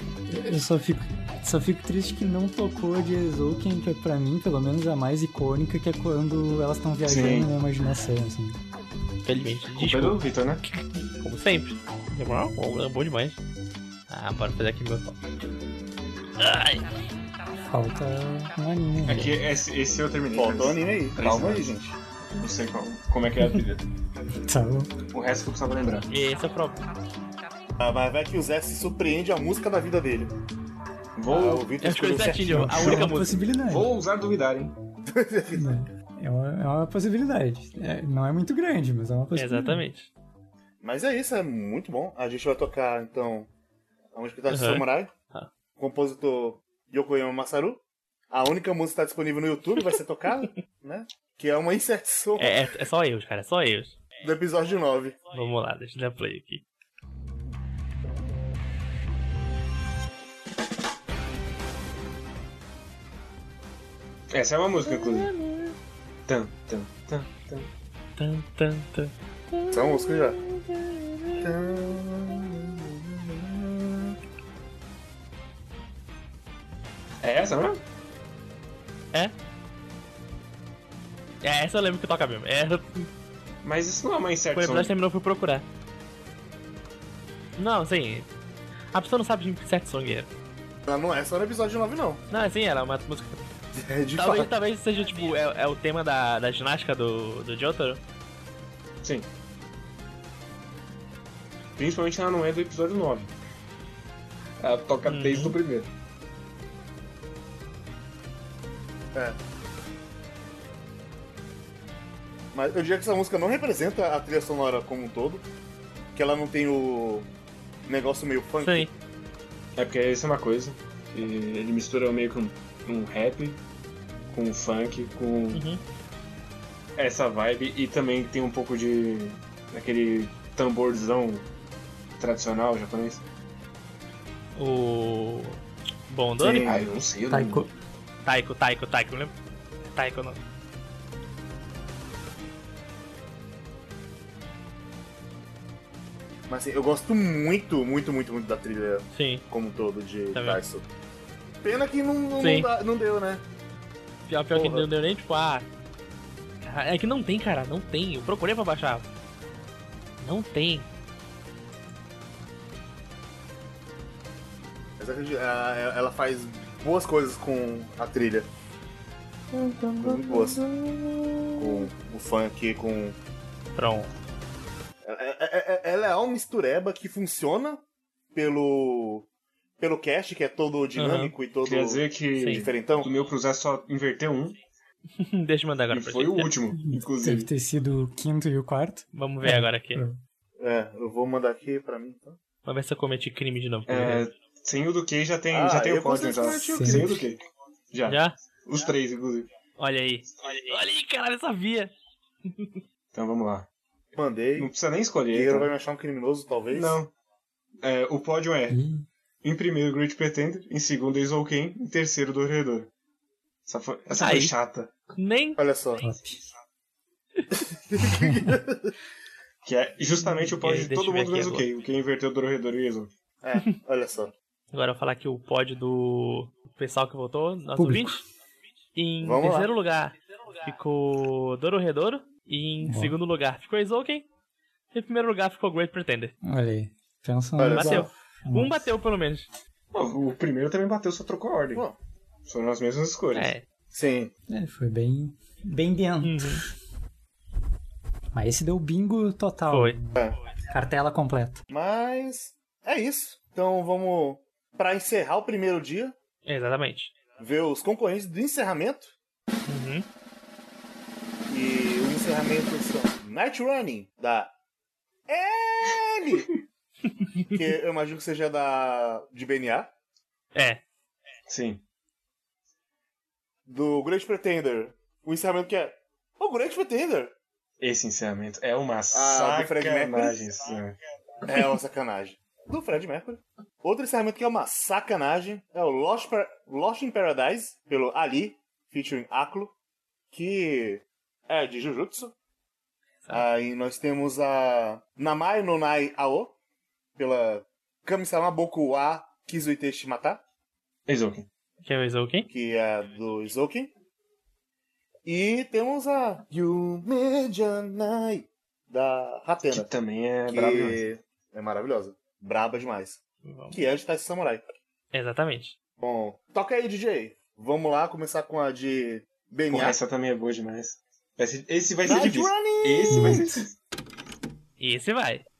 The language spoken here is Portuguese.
Eu só fico, só fico triste que não tocou de Ezouken, que é pra mim, pelo menos, a mais icônica, que é quando elas estão viajando Sim. na imaginação, assim. Infelizmente, Culpa é do desculpa. Vitor, né? Como sempre. Demorou? Bom, é bom demais. Ah, bora fazer aqui meu top. Ai, Falta um anime. né? Aqui, esse, esse eu terminei. Falta um mas anime aí. Calma aí, gente. Não sei qual, como é que é a trilha. Tá bom. O resto que eu precisava lembrar. esse é o problema. Ah, mas vai que o Zé se surpreende a música da vida dele. Ah, Vou, o Vitor Eu escolhi escolheu certinho, certinho. a É única uma música. possibilidade. vou ousar duvidar, hein? É uma, é uma possibilidade. É, não é muito grande, mas é uma possibilidade. Exatamente. Mas é isso, é muito bom. A gente vai tocar, então, a música da Uhum. Samurai. Ah. Compositor Yokoyama Masaru. A única música que está disponível no YouTube vai ser tocada, né? Que é uma inserção É, é, é só erros, cara, é só erros. do episódio 9. Vamos lá, deixa eu dar play aqui. Essa é uma música, inclusive. Tan, tan, tan, tan. Tan, tan, tan. Essa é uma música já. É essa, não? É? É, essa eu lembro que toca mesmo. É, Mas isso não é uma quando o inserção. episódio terminou, eu fui procurar. Não, assim. A pessoa não sabe de certo song era. Ela não é só no episódio 9, não. Não, assim, ela é uma música. É de Talvez, fato. talvez seja, tipo, é, é o tema da, da ginástica do, do Jotaro. Sim. Principalmente ela não é do episódio 9. Ela toca Uhum. desde o primeiro. É. Mas eu diria que essa música não representa a trilha sonora como um todo. Que ela não tem o negócio meio funk. Sim. É porque essa é uma coisa. ele mistura meio que um, um rap com funk, com Uhum. essa vibe e também tem um pouco de aquele tamborzão tradicional japonês. O. Bondori? Ah, eu não sei o nome. Taiko. Taiko, Taiko, Taiko, lembra? Taiko não. Mas assim, eu gosto muito, muito, muito, muito da trilha Sim. como um todo de Também. Pena que não, não, dá- não deu, né? Pior, pior que não deu nem tipo, ah. É que não tem, cara, não tem. Eu procurei pra baixar. Não tem. Mas ela faz boas coisas com a trilha. Muito boas. Com o funk, com. Pronto. É- é- é- Ela é uma mistureba que funciona pelo. Pelo cast, que é todo dinâmico e todo Queria dizer que Sim. diferentão. o meu cruzar só inverteu um Deixa eu mandar agora e pra foi o gente. último, Deve inclusive. ter sido o quinto e o quarto. Vamos ver agora aqui. É, eu vou mandar aqui pra mim. Então. Vamos ver se eu cometi crime de novo. É, sem o do que já tem, Ah, já tem o pódio consigo já. o. Sem o do que. Já. Já? Os três, inclusive. Olha aí. Olha aí, caralho, eu sabia. Então vamos lá. Mandei. Não precisa nem escolher. Guerreiro tá? vai me achar um criminoso, talvez. Não. É, o pódio é Ih, em primeiro Great Pretender, em segundo Izouken, em terceiro Dorredor. Essa foi, essa foi chata. Nem. Olha só. Que é justamente o pódio de todo mundo menos o Ken. O Ken inverteu o Dorredor e o Izouken. É, olha só. Agora eu vou falar aqui o pódio do pessoal que votou, nosso Público. ouvinte. Em Vamos lá. terceiro lugar ficou Dororedoro. E em segundo lugar ficou Izouken. E em primeiro lugar ficou Great Pretender. Olha aí. Pensa Olha, Bateu. Nossa. Um bateu, pelo menos. Bom, o primeiro também bateu, só trocou a ordem. Bom. Foram as mesmas escolhas. É. Sim. É, foi bem, bem dentro. Uhum. Mas esse deu bingo total. Foi. Cartela completa. Mas é isso. Então vamos, pra encerrar o primeiro dia, Exatamente. ver os concorrentes do encerramento. Uhum. E o encerramento são Night Running, da L! Que eu imagino que seja da de BNA. É. Sim. do Great Pretender, o encerramento que é o Great Pretender. Esse encerramento é uma Ah, sacanagem. É uma sacanagem. Do Fred Mercury. Outro encerramento que é uma sacanagem é o Lost, Par- Lost in Paradise, pelo Ali, featuring Aklo, que é de Jujutsu. Aí nós temos a Namai no Nai Ao, pela Kami-sama Boku wa Kizuite Shimata, Eizouken. Que é o Izouken? que é do Izouken. E temos a Yume Janai, da Que Hatena, também é que demais. é maravilhosa. Braba demais. Vamos. Que é de Taisi Samurai. Exatamente. Bom, toca aí, DJ. Vamos lá começar com a de BNA. essa também é boa demais. Esse, vai ser Night difícil. Running! Esse vai ser difícil. Esse vai.